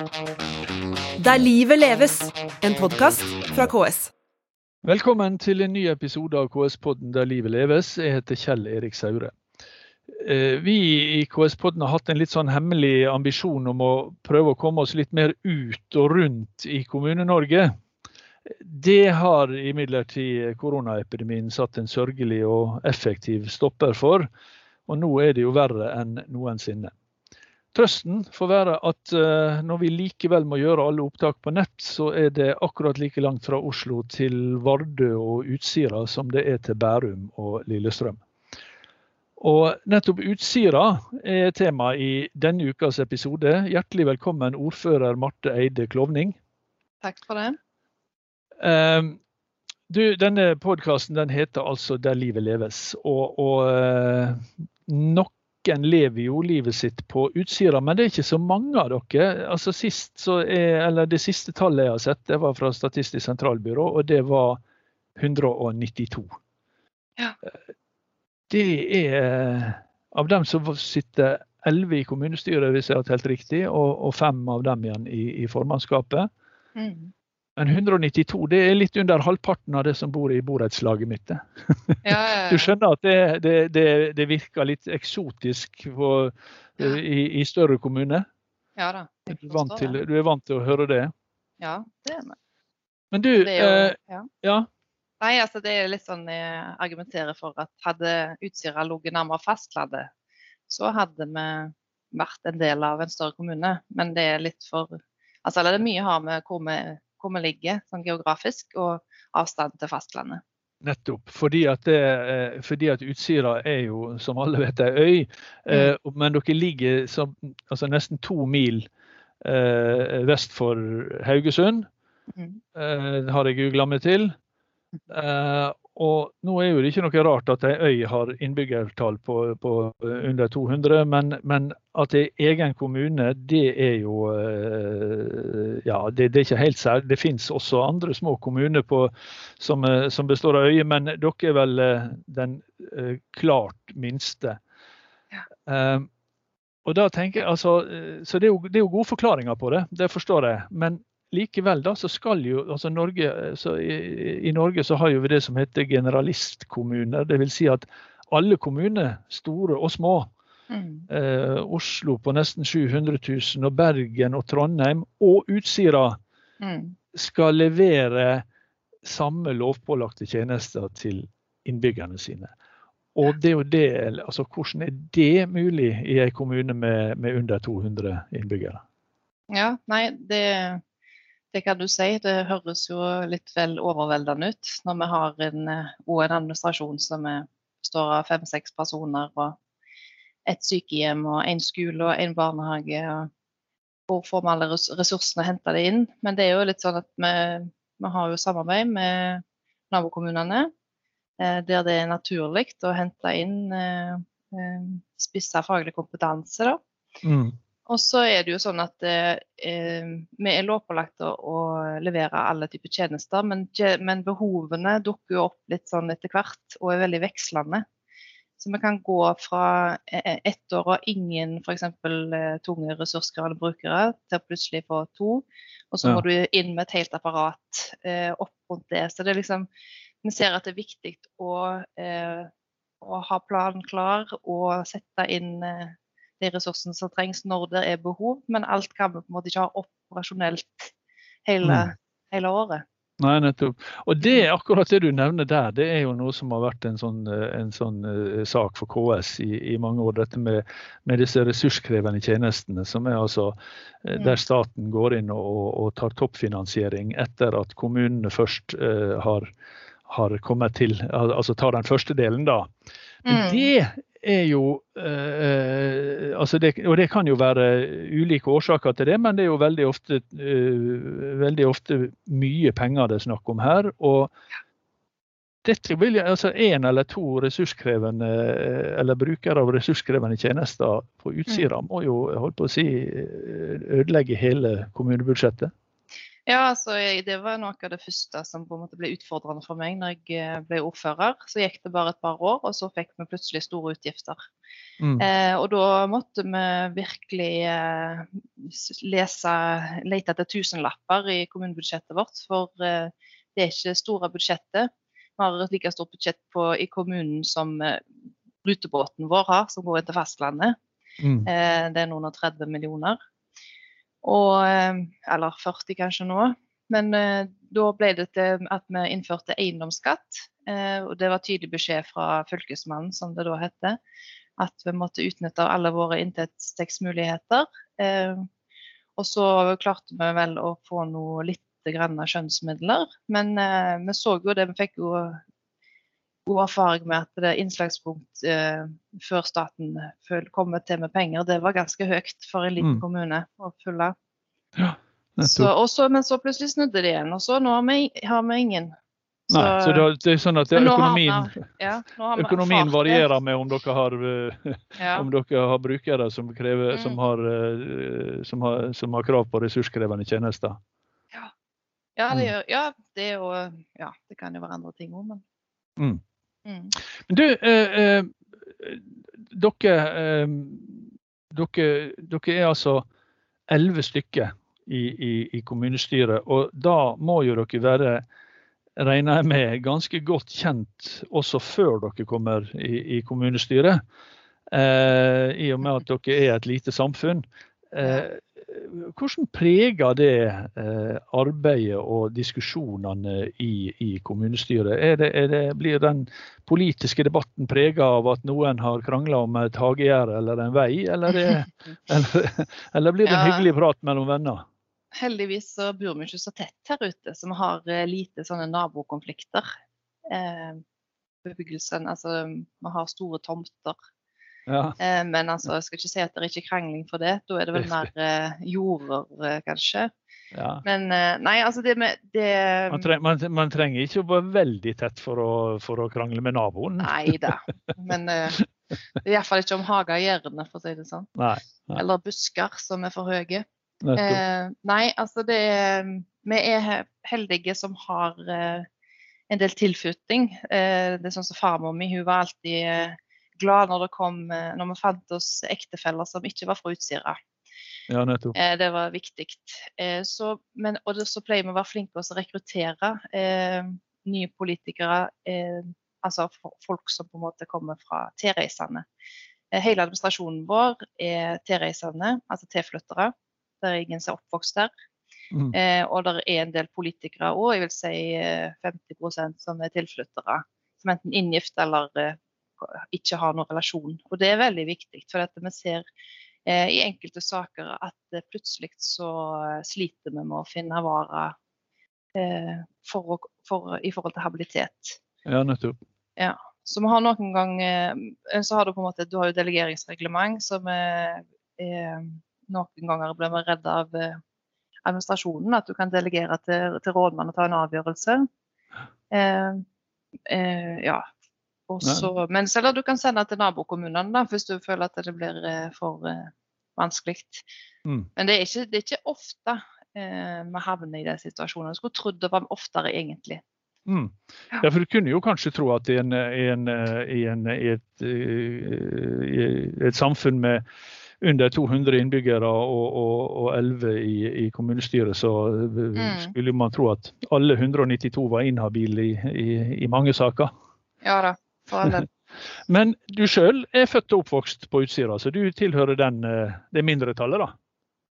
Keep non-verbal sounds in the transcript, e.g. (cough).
Der livet leves, en podkast fra KS. Velkommen til en ny episode av KS-podden Der livet leves. Jeg heter Kjell Erik Saure. Eh, vi i KS-podden har hatt en litt sånn hemmelig ambisjon om å prøve å komme oss litt mer ut og rundt i Kommune-Norge. Det har imidlertid koronaepidemien satt en sørgelig og effektiv stopper for. Og nå er det jo verre enn noensinne. Trøsten får være at uh, når vi likevel må gjøre alle opptak på nett, så er det akkurat like langt fra Oslo til Vardø og Utsira som det er til Bærum og Lillestrøm. Og nettopp Utsira er tema i denne ukas episode. Hjertelig velkommen ordfører Marte Eide Klovning. Takk for det. Uh, du, denne podkasten den heter altså 'Der livet leves'. Og, og uh, noen lever jo livet sitt på Utsira, men det er ikke så mange av dere. Altså sist er, eller Det siste tallet jeg har sett, det var fra Statistisk sentralbyrå, og det var 192. Ja. Det er av dem som sitter 11 i kommunestyret, hvis jeg har telt riktig, og, og fem av dem igjen i, i formannskapet. Mm. Men 192 det er litt under halvparten av det som bor i borettslaget mitt. Ja. (laughs) Du skjønner at det, det, det, det virker litt eksotisk på, i, i, større kommuner? Ja da. Du er, vant til, du er vant til å høre det? Ja, det er. Men du er jo, eh, ja. Nei, altså det er litt sånn jeg argumenterer for at hadde Utsira ligget nærmere fastlandet, så hadde vi vært en del av en større kommune. Men det er litt for Altså eller det er mye har med hvor vi, hvor vi ligger sånn geografisk, og avstanden til fastlandet. Nettopp. Fordi at, det, eh, fordi at Utsira er jo, som alle vet, ei øy. Mm. men dere ligger som, altså nesten to mil eh, vest for Haugesund. Mm. Eh, har jeg googla meg til. Eh, og nå er jo det ikke noe rart at ei øy har innbyggertall på, på under 200, men, men at det er egen kommune, det er jo eh, Ja, det, det er ikke helt særlig. Det finnes også andre små kommuner på, som, eh, som består av øyer, men dere er vel eh, den eh, klart minste. Ja. Um, og da tenker jeg, altså, eh, så det er, jo, det er jo gode forklaringer på det, det forstår jeg. Men likevel da, så skal jo altså Norge, så i, I Norge så har jo vi det som heter generalistkommuner. Dvs. Si at alle kommuner, store og små, Mm. eh, Oslo på nesten 700 000, og Bergen og Trondheim og Utsira Mm. skal levere samme lovpålagte tjenester til innbyggerne sine. Og det er jo det, altså Hvordan er det mulig i en kommune med, med under 200 innbyggere? Ja, nei, det, det kan du si. Det høres jo litt vel overveldende ut når vi har en, eh, og en administrasjon som består av fem-seks personer, og et sykehjem og en skole og en barnehage. og Hvor får vi alle ressursene ressursene henter det inn? Men det er jo litt sånn at vi, vi har jo samarbeid med nabokommunene, eh, der det er naturlig å hente inn eh, spissa faglig kompetanse. da. Mm. Og så er det jo sånn at eh, eh, vi er lovpålagt å, å levere alle typer tjenester, men, men behovene dukker jo opp litt sånn etter hvert og er veldig vekslende. Så vi kan gå fra eh, ett år og ingen f.eks. Eh, tunge ressurskrevende brukere, til plutselig få to. Og så Ja. må du inn med et helt apparat eh, opp rundt det. Så det er liksom Vi ser at det er viktig å, eh, å ha planen klar og sette inn eh, de ressursene som trengs når det er behov, men alt kan vi på en måte ikke ha operasjonelt hele, Mm. hele året. Nei, nettopp. Og det akkurat det du nevner der, det er jo noe som har vært en sånn, eh, en sånn eh, sak for KS i, i mange år. Dette med, med disse ressurskrevende tjenestene, som er altså eh, Mm. der staten går inn og, og, tar toppfinansiering etter at kommunene først uh, har, har kommet til, altså tar den første delen da. Men Mm. det er jo eh, altså det, Og det kan jo være ulike årsaker til det, men det er jo veldig ofte, eh, veldig ofte mye penger det er snakk om her. Og dette vil jeg, altså En eller to ressurskrevende eh, eller brukere av ressurskrevende tjenester på Utsira må jo holdt på å si, eh, ødelegge hele kommunebudsjettet. Ja, altså, Det var noe av det første som på en måte ble utfordrende for meg når jeg eh, ble ordfører. Så gikk det bare et par år, og så fikk vi plutselig store utgifter. Mm. Eh, og da måtte vi virkelig eh, lese, lete etter tusenlapper i kommunebudsjettet vårt. For eh, det er ikke store budsjettet. Vi har et like stort budsjett på, i kommunen som eh, rutebåten vår har, som går inn til fastlandet. Mm. Eh, det er noen og 30 millioner. Og, eh, eller 40 kanskje nå. Men eh, da ble det til at vi innførte eiendomsskatt. Eh, og det var tydelig beskjed fra Fylkesmannen, som det da heter, at vi måtte utnytte alle våre inntektsmuligheter. Eh, og så klarte vi vel å få noe litt grann av skjønnsmidler. Men eh, vi så jo det, vi fikk jo god erfaring med at det innslagspunkt eh, før staten føl- kommer til med penger, det var ganske høyt for en liten Mm. kommune å fylle. Ja, Så, men så plutselig snudde det igjen, og så nå har vi, har vi ingen. Nei, så det, det er sånn at det, økonomien, vi- ja, økonomien varierer med om dere har eh, Ja. om dere har brukere som, krever, Mm. som, har, eh, som, har, som har krav på ressurskrevende tjenester. Ja, det Mm. gjør, ja, det og, Ja, det kan jo være andre ting òg, men Mm. Mm. Men du, eh, eh, dere, eh, dere, dere er altså elleve stykker i, i, i kommunestyret. Og da må jo dere være, regner jeg med, ganske godt kjent også før dere kommer i, i kommunestyret. Eh, I og med at dere er et lite samfunn. Hvordan preger det eh, arbeidet og diskusjonene i, i kommunestyret? Er det, er det, blir den politiske debatten preget av at noen har krangla om et hagegjerde eller en vei, eller, det, (laughs) eller, eller blir det en hyggelig prat mellom venner? Heldigvis så bor vi ikke så tett her ute, så vi har eh, lite sånne nabokonflikter. Eh, bebyggelsen, altså vi har store tomter. Ja, Eh, men altså, jeg skal ikke si at det er ikke krangling for det. Da er det vel (laughs) mer eh, jorder, eh, kanskje. ja. Men eh, nei, altså det med det Man, treng, man, man trenger ikke å være veldig tett for å, for å krangle med naboen. Nei da. (laughs) Men eh, det er iallfall ikke om hager og gjerdene, for å si det sånn. Nei, nei. Eller busker som er for høye. Eh, nei, altså det Vi er heldige som har en del tilflytting. Det er sånn som farmor mi, hun var alltid glad når det kom eh, Når vi fant oss ektefeller som ikke var fra Utsira. Ja, nettopp. Eh, det var viktig. Eh, så, men, og det, så pleier vi å være flinke til å rekruttere eh, nye politikere. Eh, altså folk som på en måte kommer fra tilreisende. Eh, hele administrasjonen vår er tilreisende, altså tilflyttere. Det er ingen som er oppvokst der. Mm. Eh, og det er en del politikere òg, jeg vil si eh, 50% som er tilflyttere. Som enten inngift eller ikke har noen relasjon. Og det er veldig viktig, for at vi ser eh, i enkelte saker at eh, plutselig så eh, sliter vi med å finne varer eh, for, for, i forhold til habilitet. Ja, nettopp. Så vi har noen ganger Så har du på en måte, du har jo delegeringsreglement som er, er Noen ganger blir vi redd av eh, administrasjonen, at du kan delegere til, til rådmannen og ta en avgjørelse. Eh, eh, ja. Og Nei. så, men eller du kan sende til nabokommunene da, hvis du føler at det blir eh, for uh, vanskelig. Mm. Men det er ikke, det er ikke ofte vi havner i den situasjonen. Jeg skulle trodd det var oftere egentlig. Mm. Ja. For du kunne jo kanskje tro at i, en, i, en, i, en, et, et samfunn med under 200 innbyggere og, og, og 11 i, i kommunestyret, så Mm. skulle man tro at alle 192 var inhabile i, i, i mange saker. Ja da. (laughs) Men du sjøl er født og oppvokst på Utsira, så du tilhører den, eh, det mindretallet, da?